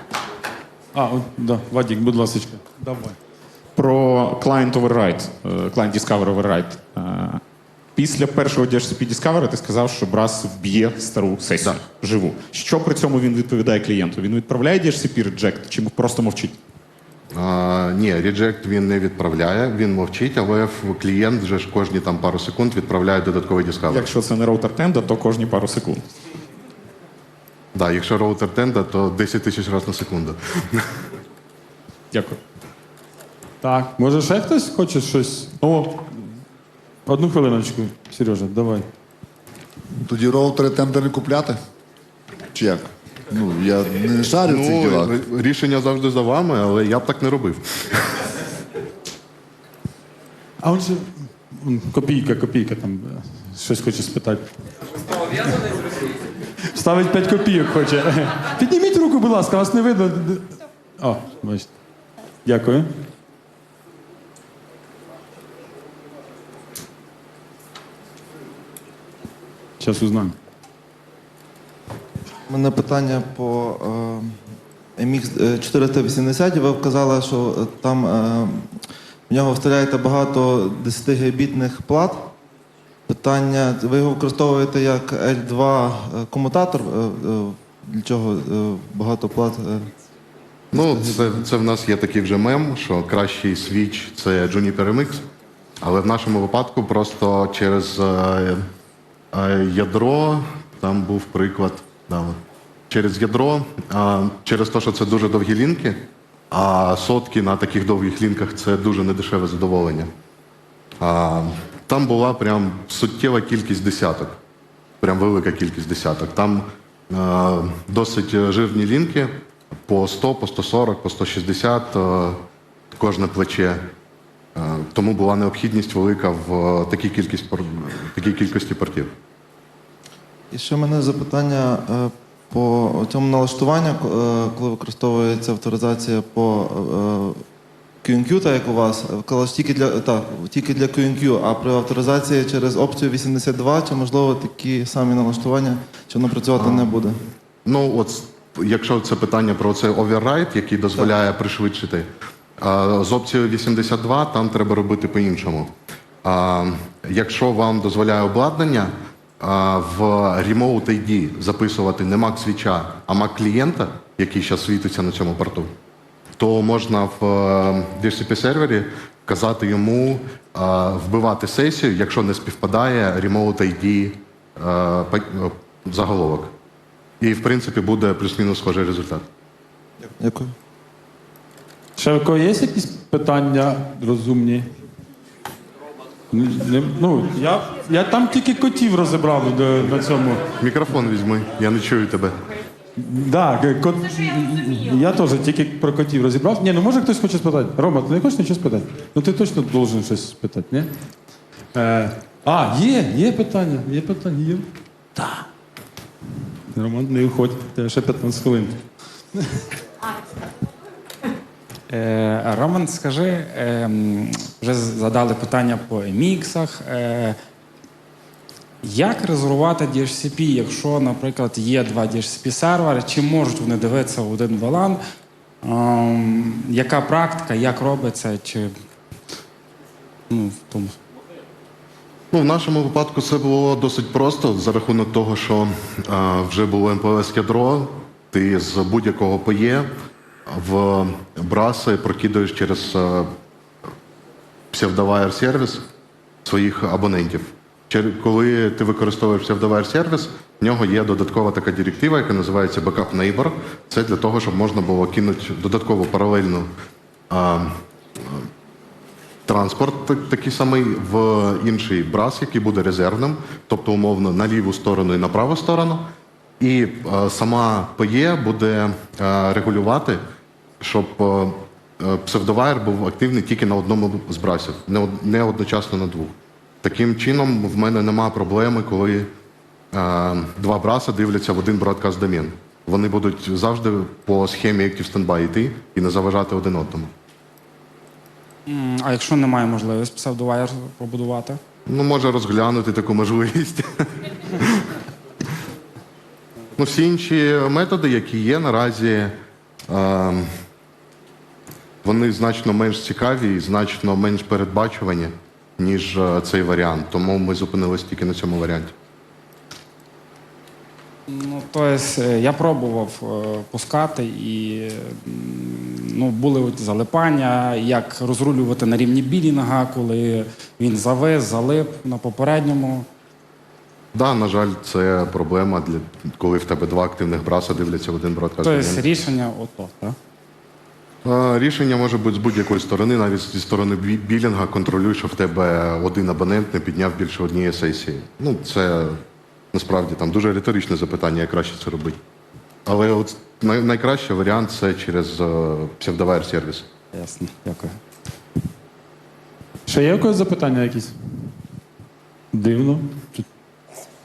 А, от, да, Вадік, будь ласка. Давай. Про client override, е, client discover override. Е, Після першого DHCP Discovery ти сказав, що Брас вб'є стару сесію живу. Що при цьому він відповідає клієнту? Він відправляє DHCP reject чи просто мовчить? А, ні, реджект він не відправляє, він мовчить, але клієнт вже ж кожні там пару секунд відправляє додатковий дискавер. Якщо це не роутер тенда, то кожні пару секунд. Да, якщо роутер тенда, то 10 тисяч разів на секунду. Дякую. Так, може ще хтось хоче щось? О, одну хвилиночку, Сережа, давай. Тоді роутери тендери купляти? Чи як? Ну, я не шарю в цих ділах. Ну, рішення завжди за вами, але я б так не робив. А он же копійка, копійка там е, щось хоче спитати. Ставить 5 копійок хоче. Підніміть руку, будь ласка, вас не видно. О, бачите. Дякую. Зараз узнаємо. У мене питання по е, MX 480. Ви вказали, що е, там е, в нього вставляєте багато 10-гігабітних плат. Питання: ви його використовуєте як L2 комутатор? Е, е, Для чого е, багато плат? е? Ну, це, це в нас є такий вже мем, що кращий свіч це Juniper MX, але в нашому випадку просто через е, е, ядро, там був приклад, да, от. через ядро, через те, що це дуже довгі лінки, а сотки на таких довгих лінках це дуже недешеве задоволення. Там була прям суттєва кількість десяток. Прям велика кількість десяток. Там досить жирні лінки по 100, по 140, по 160 е, кожне плече. Тому була необхідність велика в такій, кількість, пор- такій кількості портів. І ще в мене запитання е, по цьому налаштуванню, е, коли використовується авторизація по е, QNQ, так як у вас, казали, тільки для, так, тільки для QNQ, а при авторизації через опцію 82, чи можливо такі самі налаштування, чи воно працювати не буде? Ну, от якщо це питання про цей оверрайт, який дозволяє пришвидшити, а, з опцією 82 там треба робити по-іншому. А, Якщо вам дозволяє обладнання, а, в Remote ID записувати не Mac свіча, а Mac клієнта, який зараз світиться на цьому порту, то можна в е, DHCP сервері вказати йому е, вбивати сесію, якщо не співпадає Remote ID е, заголовок. І, в принципі, буде плюс-мінус схожий результат. Дякую. Ще в кого є якісь питання розумні? Ну, Ну, я, я там тільки котів розібрав до- на цьому. Мікрофон візьми, я не чую тебе. Да, к- кот... Я теж тільки про котів розібрав. Ні, ну може хтось хоче спитати. Рома, ти не хочеш нічого спитати? Ну ти точно должен щось спитати, ні? Е, а, є, є питання, є питання, є. Так. Роман, не уходь, у тебе ще 15 хвилин. Е, Роман, скажи, е, вже задали питання по MX. Е, як резервувати DHCP, якщо, наприклад, є два DHCP сервери, чи можуть вони дивитися в один балан? Ем, яка практика, як робиться, чи ну, в тому. Ну, в нашому випадку це було досить просто за рахунок того, що е, вже було МПЛС ядро, ти з будь-якого ПЄ в браси прокидуєш через е, псевдовайр сервіс своїх абонентів. Коли ти використовуєш псевдовайр сервіс, в нього є додаткова така директива, яка називається Backup Neighbor. Це для того, щоб можна було кинути додаткову паралельну а, транспорт так- такий самий в інший брас, який буде резервним, тобто умовно на ліву сторону і на праву сторону. І е, сама ПЕ буде е, регулювати, щоб е, е, псевдовайр був активний тільки на одному з брасів, не, одночасно на двох. Таким чином, в мене нема проблеми, коли е, два браси дивляться в один бродкаст домен. Вони будуть завжди по схемі Active Standby йти і не заважати один одному. А якщо немає можливості псевдовайр побудувати? Ну, може розглянути таку можливість. ну, всі інші методи, які є наразі, е, вони значно менш цікаві і значно менш передбачувані, ніж е, цей варіант. Тому ми зупинились тільки на цьому варіанті. Ну, тобто, е, я пробував е, пускати і ну, були залипання, як розрулювати на рівні білінга, коли він завис, залип на попередньому. Да, на жаль, це проблема для коли в тебе два активних браси дивляться в один бродкаст. Тобто рішення ото, так? Рішення може бути з будь-якої сторони, навіть зі сторони білінга контролюй, що в тебе один абонент не підняв більше однієї сесії. Ну, це насправді там дуже риторичне запитання, як краще це робити. Але от най- найкращий варіант це через е, псевдовайр сервіс. Ясно, дякую. Ще є у когось запитання якісь? Дивно.